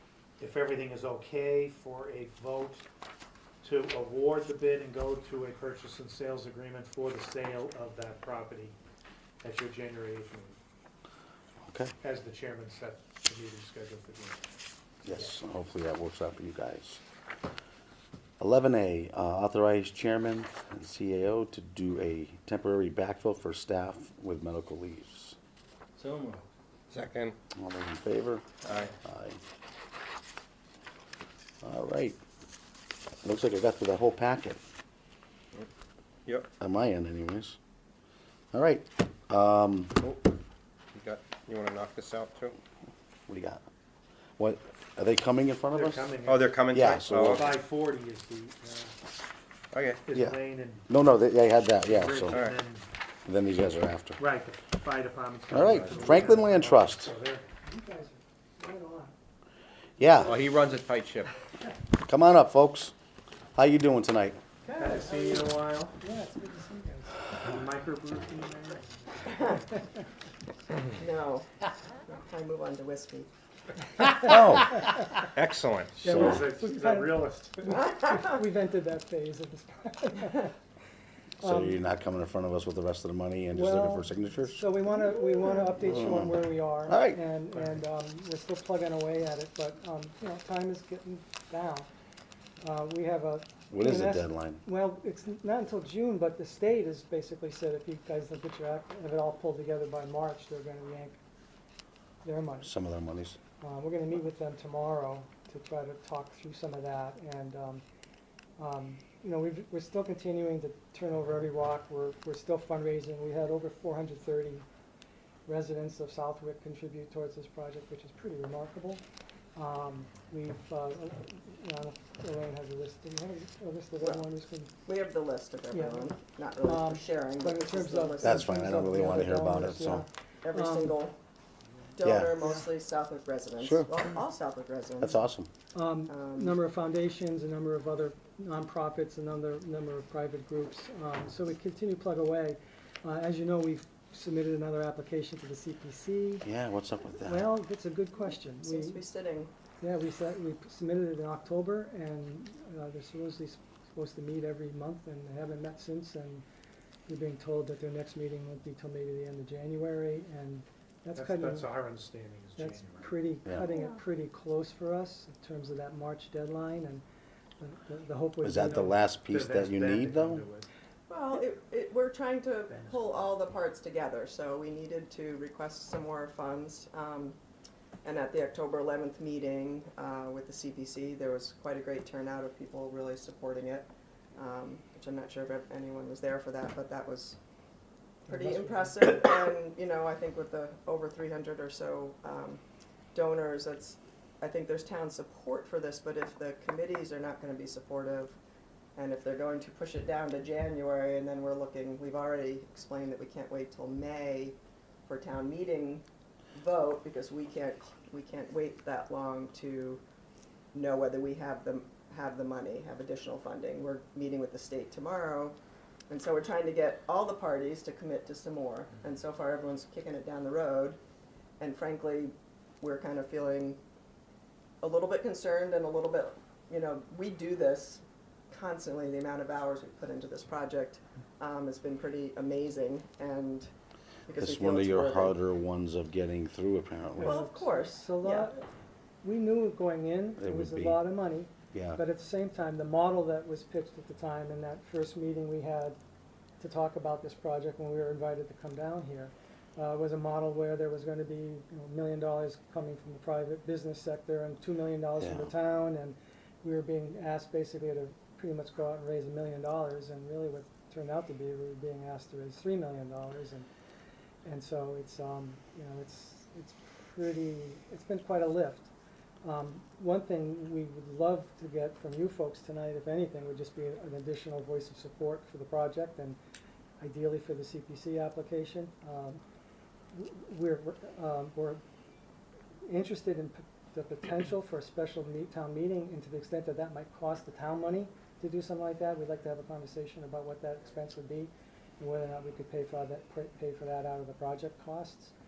if everything is okay, for a vote to award the bid and go to a purchase and sales agreement for the sale of that property at your January eighth meeting, Okay, as the chairman set the meeting schedule for January. yes, hopefully that works out for you guys. Eleven A, uh, authorize chairman and CAO to do a temporary backfill for staff with medical leaves. So moved. Second. All those in favor? Aye. Aye. All right. Looks like I got through the whole packet, Yep. on my end anyways. All right, um, Oh, You got, you wanna knock this out too? what do you got? What, are they coming in front of They're us? coming. Oh, they're coming Yeah, too? so Oh, we'll- okay. Five forty is the, Okay, uh, Yeah. is Lane and No, no, they, they had that, Oh, yeah, Bridge, and so, then, then these guys are after. right, the fire department's. All right, coming. Franklin Land Trust, So they're- well, yeah, he runs a tight ship. come on up, folks. How you doing tonight? Haven't seen you in a while. Yeah, it's good to see you Microbrew, you know? guys. No, I move on to whiskey. Oh, Excellent. Yeah, So- we've- He's a, he's a realist. we've entered that phase at this point. so you're not coming in front of us with the rest of the money and just looking Um, Well, for signatures? So we want to, we want to update you on where we are. All right. And, and um, we're still plugging away at it, but, um, you know, time is getting down. Uh, We have a. What is the EMS deadline? Well, it's not until June, but the state has basically said if you guys don't get your act, have it all pulled together by March, they're going to yank their money. Some of their monies. Uh, we're gonna meet with them tomorrow to try to talk through some of that, and, um, um, you know, we've, we're still continuing to turn over every rock, we're, we're still fundraising, we had over four hundred thirty residents of Southwick contribute towards this project, which is pretty remarkable. Um, we've, uh, you know, Elaine has a list, do you have a list of Well, everyone who's been, We have the list of Yeah. everyone, not really Um, for sharing, but but in it's just terms the of. list. That's in fine, I terms don't of really the wanna other hear about donors, it, so- yeah. Every um, single Yeah. donor, mostly Southwick residents. Sure. Well, all Southwick residents. That's awesome. um, Um, number of foundations, a number of other nonprofits, a number, number of private groups. Um, So we continue to plug away. Uh, As you know, we've submitted another application to the CPC. Yeah, what's up with that? Well, that's a good question. Seems to be We, sitting. yeah, we said, we submitted it in October, and uh, they're supposedly s- supposed to meet every month, and they haven't met since, and we're being told that their next meeting won't be till maybe the end of January, and that's That's, cutting. that's our understanding is January. That's pretty, Yeah. cutting it pretty close for us in terms of that March deadline, and the- the, the hope would be. Is that the last piece that you need though? Well, it, it, we're trying to Then it's- pull all the parts together, so we needed to request some more funds. Um, and at the October eleventh meeting, uh, with the CPC, there was quite a great turnout of people really supporting it. Um, which I'm not sure if anyone was there for that, but that was pretty impressive. And, you know, I think with the over three hundred or so, um, donors, that's, I think there's town support for this, but if the committees are not gonna be supportive, and if they're going to push it down to January, and then we're looking, we've already explained that we can't wait till May for town meeting vote, because we can't, we can't wait that long to know whether we have the, have the money, have additional funding. We're meeting with the state tomorrow, and so we're trying to get all the parties to commit to some more. And so far, everyone's kicking it down the road, and frankly, we're kind of feeling a little bit concerned and a little bit, you know, we do this constantly, the amount of hours we put into this project, um, has been pretty amazing, and because we It's feel one of it's your worthy. harder ones of getting through apparently. Well, of course, It's a lot, we knew going in, It it was a would be. lot of money, Yeah, but at the same time, the model that was pitched at the time in that first meeting we had to talk about this project when we were invited to come down here, uh, was a model where there was gonna be, you know, a million dollars coming from the private business sector and two million dollars from the Yeah. town, and we were being asked basically to pretty much go out and raise a million dollars, and really what it turned out to be, we were being asked to raise three million dollars, and, and so it's, um, you know, it's, it's pretty, it's been quite a lift. Um, one thing we would love to get from you folks tonight, if anything, would just be an additional voice of support for the project, and ideally for the CPC application. Um, w- We're, um, we're interested in p- the potential for a special meet, town meeting, and to the extent that that might cost the town money to do something like that, we'd like to have a conversation about what that expense would be, and whether or not we could pay for that, pay for that out of the project costs.